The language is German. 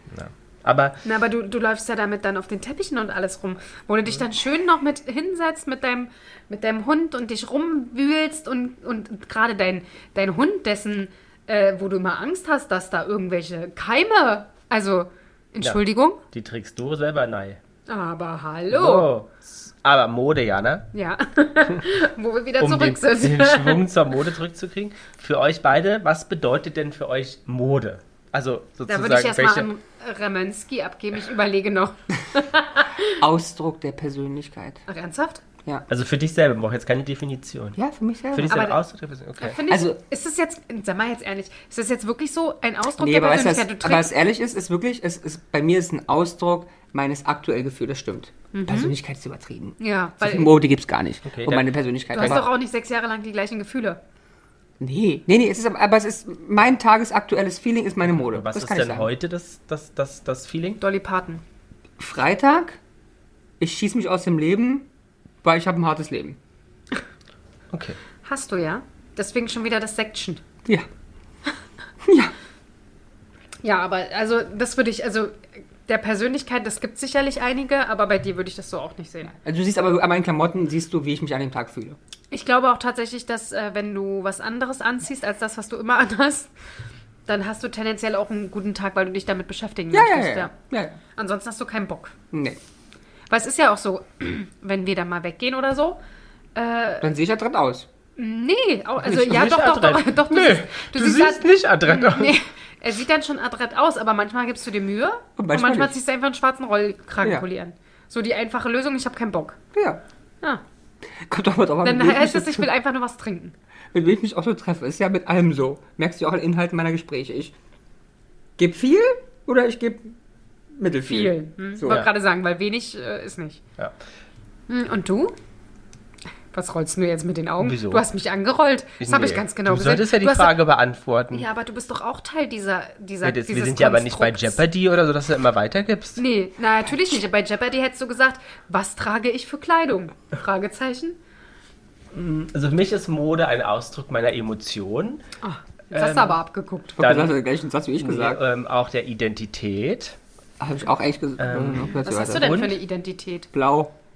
aber Na, aber du, du läufst ja damit dann auf den Teppichen und alles rum, wo du dich dann schön noch mit hinsetzt mit deinem, mit deinem Hund und dich rumwühlst und, und gerade dein, dein Hund, dessen, äh, wo du immer Angst hast, dass da irgendwelche Keime, also, Entschuldigung, die trägst du selber nein. aber hallo. Oh. Aber Mode, ja, ne? Ja, wo wir wieder Um den, zurück sind. den Schwung zur Mode zurückzukriegen. Für euch beide, was bedeutet denn für euch Mode? Also Da sozusagen würde ich erstmal welche- an Ramensky abgeben, ich überlege noch. Ausdruck der Persönlichkeit. Ach, ernsthaft? Also für dich selber, brauche jetzt keine Definition. Ja, für mich Für selber. dich Aber selber Ausdruck. Okay. Finde ich, Also- also, ist das jetzt, sag mal jetzt ehrlich, ist das jetzt wirklich so ein Ausdruck Nee, der aber, weißt, du, was, Persönlichkeit? aber was ehrlich ist, ist wirklich, es ist, bei mir ist ein Ausdruck meines aktuellen Gefühls, das stimmt. Persönlichkeit ist übertrieben. du trägst, ja, So viel Mhm. weil Mode gibt es gar nicht. Okay, und dann- meine Persönlichkeit. du hast aber- doch auch nicht sechs Jahre lang die gleichen Gefühle. nee, nee, nee, es ist, aber- aber es ist, mein tagesaktuelles Feeling ist meine Mode. Was das ist kann ich denn sagen. heute das, das, das, das Feeling? Dolly Parton. Freitag, ich schieße mich aus dem Leben, weil ich habe ein hartes Leben. Okay. Hast du ja. Deswegen schon wieder das Section. Ja. Ja, aber also das würde ich, also der Persönlichkeit, das gibt sicherlich einige, aber bei dir würde ich das so auch nicht sehen. Also du siehst aber an meinen Klamotten, siehst du, wie ich mich an dem Tag fühle. Ich glaube auch tatsächlich, dass äh, wenn du was anderes anziehst als das, was du immer anhast, dann hast du tendenziell auch einen guten Tag, weil du dich damit beschäftigen möchtest. ja. ja. Ansonsten hast du keinen Bock. Nee. Weil es ist ja auch so, wenn wir dann mal weggehen oder so. Dann sehe ich ja drin aus. Nee, auch, also Nicht- ja, nicht doch, doch, doch, adrett. doch. Du Nee, siehst, du siehst, halt- nicht adrett aus. nee, er sieht dann schon adrett aus, aber manchmal gibst du dir Mühe und Und manchmal, manchmal nicht. ziehst du einfach einen schwarzen Rollkragenpulli Ja. an. So die einfache Lösung, ich habe keinen Bock. Ja. Ja. Kommt doch mal drauf an. Dann mit wem ich heißt mich es, ich so- will einfach nur was trinken. Mit wem ich mich auch so treffe, ist ja mit allem so. Merkst du auch an Inhalten meiner Gespräche. Ich gebe viel oder ich gebe mittelviel. Viel. Hm? So. Wollte Ja. gerade sagen, weil wenig äh, ist nicht. Ja. Hm, und du? Was rollst du jetzt mit den Augen? Wieso? Du hast mich angerollt. Das habe Nee. ich ganz genau du gesehen. solltest ja die du hast- Frage beantworten. Ja, aber du bist doch auch Teil dieser, dieser wir, das, wir dieses sind ja aber nicht bei Konstrukts. Jeopardy oder so, dass du immer weitergibst. Nee, na, natürlich nicht. Bei Jeopardy hättest du gesagt, was trage ich für Kleidung? Fragezeichen. Also für mich ist Mode ein Ausdruck meiner Emotionen, Ah, jetzt Ähm. hast du aber abgeguckt. Ich habe Dann- den gleichen Satz wie ich gesagt. ähm, auch der Identität. Habe ich auch echt gesagt. Was hast du denn für eine Identität? Blau.